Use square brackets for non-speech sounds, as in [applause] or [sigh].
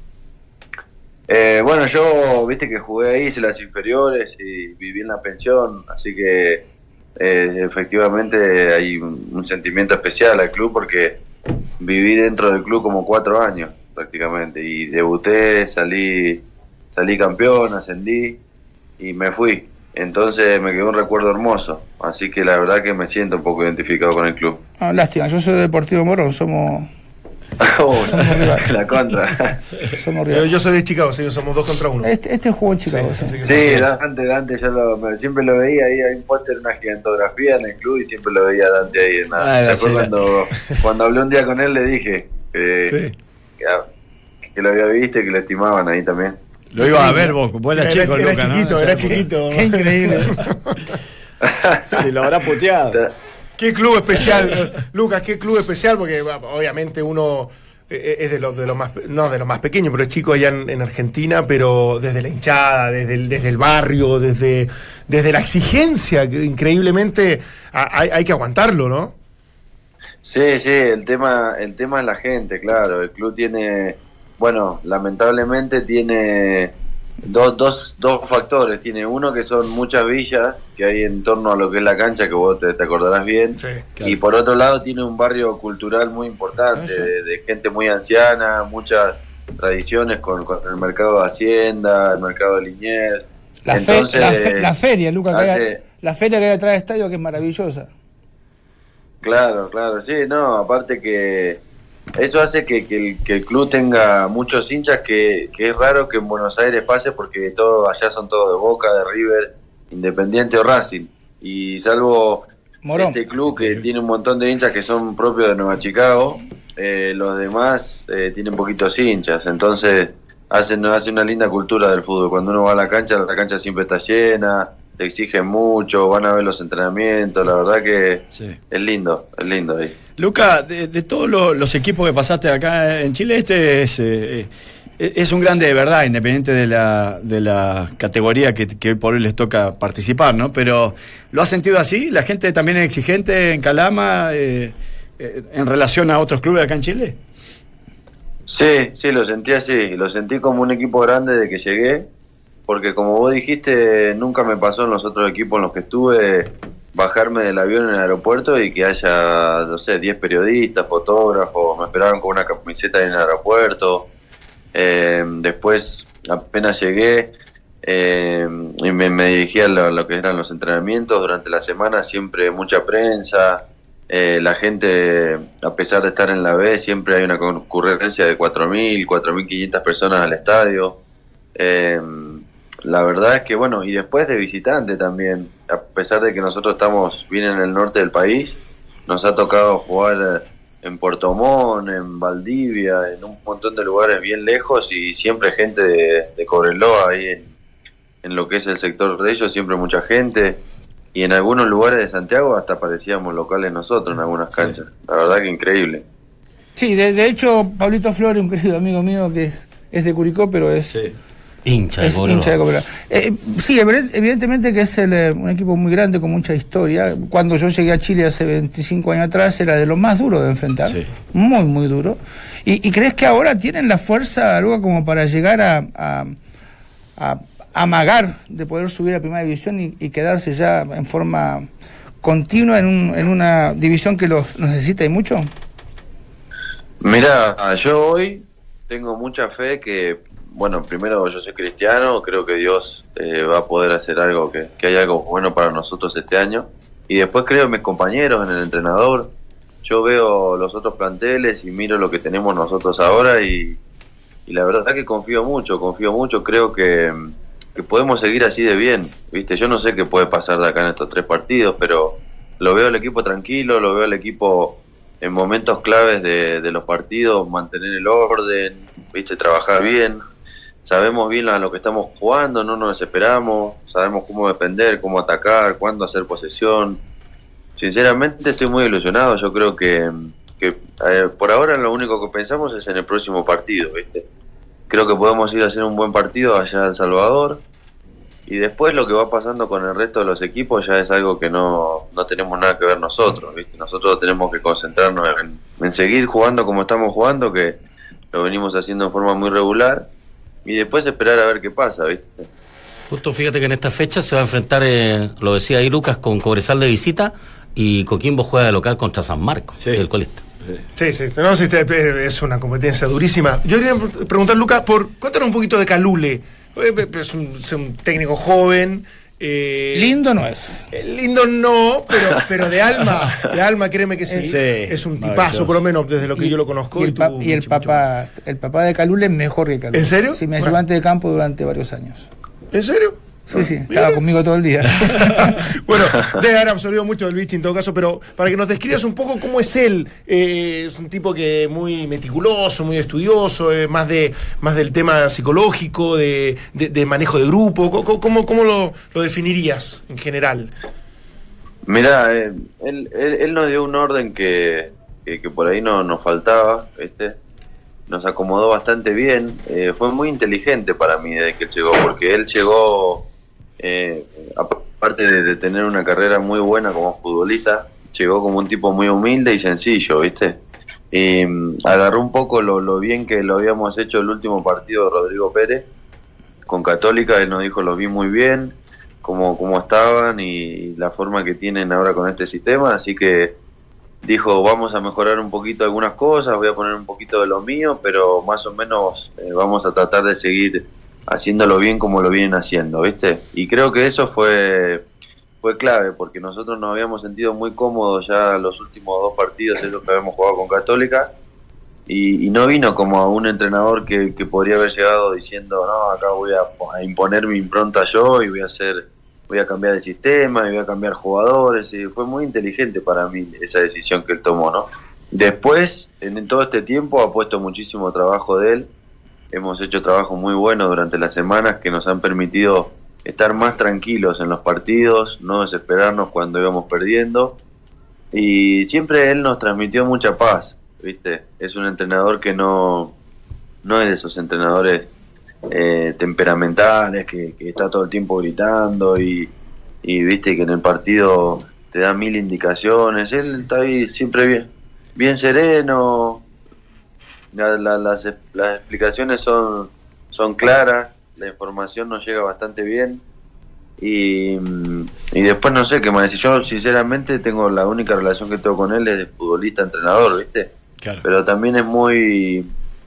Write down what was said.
Eh, bueno, yo, viste que jugué ahí, hice las inferiores y viví en la pensión, así que eh, efectivamente hay un, un sentimiento especial al club porque viví dentro del club como cuatro años prácticamente y debuté, salí, salí campeón, ascendí y me fui. Entonces me quedó un recuerdo hermoso, así que la verdad que me siento un poco identificado con el club. Ah, lástima, yo soy de Deportivo Morón, somos, [laughs] Oh, Somos la contra. [laughs] somos Yo, soy de Chicago, sí, somos dos contra uno. Este, este jugó en Chicago, Sí, sí. Sí, Dante, Dante, yo lo- me- siempre lo veía ahí, hay un póster, una gigantografía en el club y siempre lo veía Dante ahí. En la- Ah, Después cuando, cuando hablé un día con él le dije que, Sí. Que, que lo había visto y que lo estimaban ahí también. Lo iba a ver vos, vos eras Era, chico, era chiquito, era chiquito. Qué increíble. [laughs] Se lo habrá puteado. Qué club especial, Lucas, qué club especial, porque obviamente uno eh, es de los de los más, no de los más pequeños, pero es chico allá en, en Argentina, pero desde la hinchada, desde el, desde el barrio, desde, desde la exigencia, que increíblemente hay, hay que aguantarlo, ¿no? Sí, sí, el tema, el tema es la gente, claro. El club tiene, bueno, lamentablemente tiene dos, dos, dos factores. Tiene uno que son muchas villas que hay en torno a lo que es la cancha, que vos te, te acordarás bien. Sí. Y por otro lado tiene un barrio cultural muy importante, de, de gente muy anciana, muchas tradiciones con, con el mercado de Hacienda, el mercado de Liniers. La, fe- Entonces, la, fe- la feria, Luca, que hay, hace- la feria que hay atrás del estadio, que es maravillosa. Claro, claro, sí, no, aparte que eso hace que, que el, que el club tenga muchos hinchas que, que es raro que en Buenos Aires pase porque todo allá son todos de Boca, de River Independiente o Racing. Y salvo Morón. este club que tiene un montón de hinchas que son propios de Nueva Chicago, eh, los demás eh, tienen poquitos hinchas. Entonces hacen, hace una linda cultura del fútbol. Cuando uno va a la cancha, la cancha siempre está llena, te exigen mucho, van a ver los entrenamientos. La verdad que Sí. es lindo, es lindo ahí. Luca, de, de todos lo- los equipos que pasaste acá en Chile, este es, eh, eh, es un grande de verdad, independiente de la, de la categoría que, que hoy por hoy les toca participar, ¿no? Pero ¿lo has sentido así? ¿La gente también es exigente en Calama eh, eh, en relación a otros clubes acá en Chile? Sí, sí, lo sentí así. Lo sentí como un equipo grande de que llegué. Porque como vos dijiste, nunca me pasó en los otros equipos en los que estuve bajarme del avión en el aeropuerto y que haya, no sé, 10 periodistas, fotógrafos, me esperaban con una camiseta en el aeropuerto. Eh, después, apenas llegué eh, y me, me dirigí a lo, lo que eran los entrenamientos durante la semana, siempre mucha prensa. Eh, la gente, a pesar de estar en la B, siempre hay una concurrencia de 4.000, 4.500 personas al estadio. Eh, la verdad es que, bueno, y después de visitante también, a pesar de que nosotros estamos bien en el norte del país, nos ha tocado jugar eh, en Puerto Montt, en Valdivia, en un montón de lugares bien lejos y siempre gente de, de Cobreloa ahí en, en lo que es el sector de ellos, siempre mucha gente. Y en algunos lugares de Santiago hasta parecíamos locales nosotros en algunas canchas. La verdad que increíble. Sí, de, de hecho, Pablito Flores, un querido amigo mío que es, es de Curicó, pero es, Hincha de es Cobreloa. hincha de Cobreloa. Eh, sí, evident- evidentemente que es el, eh, un equipo muy grande con mucha historia. Cuando yo llegué a Chile hace 25 años atrás era de lo más duro de enfrentar. Sí. Muy, muy duro. ¿Y, y crees que ahora tienen la fuerza, Luga, como para llegar a, a, a amagar de poder subir a Primera División y, y quedarse ya en forma continua en, un, en una división que los los necesita y mucho? Mira, yo hoy tengo mucha fe que, bueno, primero yo soy cristiano, creo que Dios eh, va a poder hacer algo, que, que hay algo bueno para nosotros este año. Y después creo en mis compañeros, en el entrenador. Yo veo los otros planteles y miro lo que tenemos nosotros ahora y, la verdad que confío mucho, confío mucho, creo que, que podemos seguir así de bien. ¿viste? Yo no sé qué puede pasar de acá en estos tres partidos, pero lo veo al equipo tranquilo, lo veo al equipo en momentos claves de, de los partidos, mantener el orden, ¿viste? trabajar bien. Sabemos bien a lo que estamos jugando, no nos desesperamos, sabemos cómo defender, cómo atacar, cuándo hacer posesión. Sinceramente estoy muy ilusionado, yo creo que, eh, por ahora lo único que pensamos es en el próximo partido, ¿viste? Creo que podemos ir a hacer un buen partido allá en Salvador y después lo que va pasando con el resto de los equipos ya es algo que no, no tenemos nada que ver nosotros, ¿viste? Nosotros tenemos que concentrarnos en, en seguir jugando como estamos jugando, que lo venimos haciendo en forma muy regular y después esperar a ver qué pasa, ¿viste? Justo fíjate que en esta fecha se va a enfrentar, eh, lo decía ahí Lucas, con Cobresal de visita y Coquimbo juega de local contra San Marcos, Sí. el colista. Sí, sí, no, sí, este, es una competencia durísima. Yo quería pre- preguntar, Lucas, por cuéntanos un poquito de Calule. Eh, Es un, es un técnico joven. Eh, Lindo no es. eh, Lindo no, pero, pero de alma, de alma, créeme que sí. Sí, es un tipazo, por lo menos desde lo que Y- yo lo conozco. Y el, tú, pa- y el papá, el papá de Calule es mejor que Calule. ¿En serio? Sí, mi Bueno. ayudante de campo durante varios años. ¿En serio? Sí, sí, Mira. estaba conmigo todo el día. [laughs] bueno, debe haber absorbido mucho del bicho en todo caso, pero para que nos describas un poco cómo es él. eh, es un tipo que muy meticuloso, muy estudioso, eh, más de más del tema psicológico, de, de- de manejo de grupo. ¿Cómo, cómo, cómo lo, lo definirías en general? Mirá, eh, él, él, él nos dio un orden que, que, que por ahí no nos faltaba, ¿viste? Nos acomodó bastante bien. eh, fue muy inteligente para mí desde que él llegó, porque él llegó, eh, aparte de, tener una carrera muy buena como futbolista, llegó como un tipo muy humilde y sencillo, ¿viste? Y mm, agarró un poco lo, lo bien que lo habíamos hecho el último partido de Rodrigo Pérez con Católica, él nos dijo lo vi muy bien, cómo, cómo estaban y la forma que tienen ahora con este sistema, así que dijo vamos a mejorar un poquito algunas cosas, voy a poner un poquito de lo mío, pero más o menos eh, vamos a tratar de seguir haciéndolo bien como lo vienen haciendo, ¿viste? Y creo que eso fue fue clave porque nosotros nos habíamos sentido muy cómodos ya los últimos dos partidos esos que habíamos jugado con Católica y, no vino como a un entrenador que, podría haber llegado diciendo no acá voy a, imponer mi impronta yo y voy a hacer voy a cambiar el sistema, y voy a cambiar jugadores, y fue muy inteligente para mí esa decisión que él tomó, ¿no? Después, en todo este tiempo, ha puesto muchísimo trabajo de él, hemos hecho trabajo muy bueno durante las semanas que nos han permitido estar más tranquilos en los partidos, no desesperarnos cuando íbamos perdiendo, y siempre él nos transmitió mucha paz, ¿viste? Es un entrenador que no, no es de esos entrenadores eh, temperamentales que, está todo el tiempo gritando y, y viste que en el partido te da mil indicaciones. Él está ahí siempre bien, bien sereno. La- la- las, las explicaciones son, son claras, la información nos llega bastante bien. Y, y después no sé qué más decir. Yo, sinceramente, tengo la única relación que tengo con él es de futbolista-entrenador, ¿viste? Claro. pero también es muy